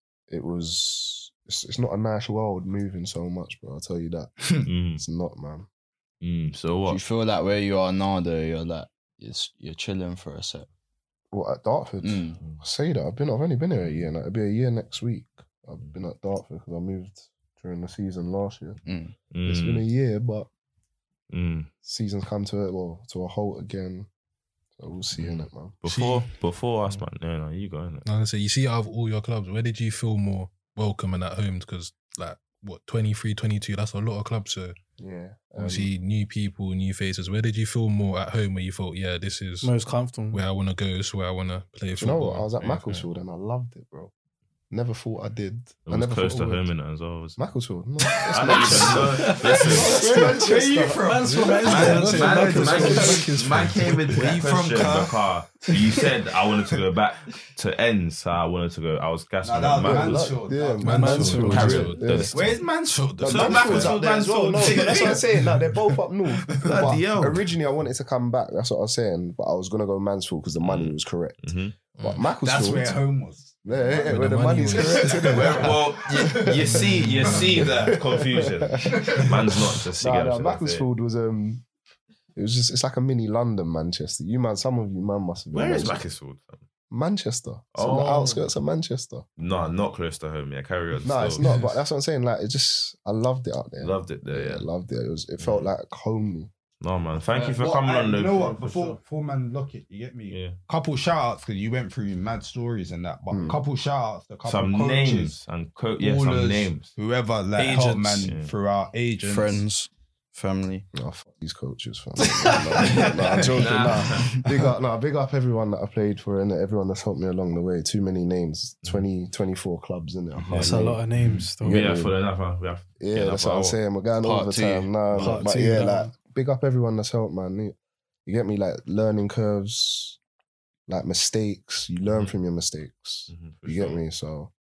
it was. It's, it's not a nice world moving so much, bro. I'll tell you that Mm, it's not, man. mm. So Do you what? feel like where you are now though? You're like you're, s- you're chilling for a sec. Well, at Dartford, Mm. I say that I've been. I've only been here a year, and it'll be a year next week. I've been at Dartford because I moved during the season last year. It's been a Mm, year, but mm. season's come to it. Well, to a halt again. So we'll see in it, man. Before, before us, man. No, no, you go. innit? Honestly, you see, out of all your clubs, where did you feel more welcoming at home because like what 23, 22, that's a lot of clubs. So Yeah. um, obviously new people, new faces. Where did you feel more at home? Where you thought, yeah, this is Most comfortable. where I want to go. It's where I want to play Do you know football. what? I was at Yeah, Macclesfield and I loved it, bro. Never thought I did. It I was never close thought to I would. home in it as well. It was- Macclesfield. No, I don't even know. Listen, That's Manchester. Man's from Man, Manchester. man, man, Macclesfield. man came into that He from question Car- because you said I wanted to go back to ends, so I wanted to go. I was gassing Nah, on that was Macclesfield. Macclesfield. Yeah, Mansfield. Mansfield. Macclesfiield's Mansfield. Yeah. That's- Where's Mansfield? No, So Mansfield's Mansfield's up up there as well. No, but that's what I'm saying. Like, they're both up north. But Bloody hell. originally, I wanted to come back. That's what I was saying. But I was gonna go Mansfield because the money was correct. Mhm. But Mm. Macclesfield, That's where home was. yeah, yeah, yeah, where where the the money money's was. correct. isn't it? Where- well, you, you see, you see the confusion. Man's not just. you Nah, get what I'm trying nah, to say. Macclesfield was um, it was just it's like a mini London, Manchester. You man, some of you man must have. been Where is Manchester. Macclesfield? Manchester. It's on the Oh. outskirts of Manchester. No, not close to home. Yeah, carry on. No, it's still. not. But that's what I'm saying. Like, it just I loved it out there. Loved it there. Yeah. loved it. It was. It felt like homely. No, man. Thank you for Well, coming I- on. You the- know what? for Before, sure. before man, lock it. You get me. Yeah. Couple shout outs because you went through mad stories and that, but Hmm. couple shout outs. The couple Some coaches, names and co- yeah, some ballers, names. Whoever like helped man Agents. Yeah. throughout agents, Friends, family. Oh, fuck these coaches, fam. nah, nah, I'm joking. Nah. Big up, nah, big up everyone that I played for and everyone that's helped me along the way. Too many names, 20, 24 clubs in it. I can't That's a name- lot of names. Though. Yeah, for another. We have Yeah, Yeah, that's but what I'm I'll- saying. We're going Part over two. time now. Part but two, yeah, that like one. big up everyone that's helped, man. You, you get me? Like learning curves, like mistakes. You learn Mhm. from your mistakes. Mhm, for You get sure. me? So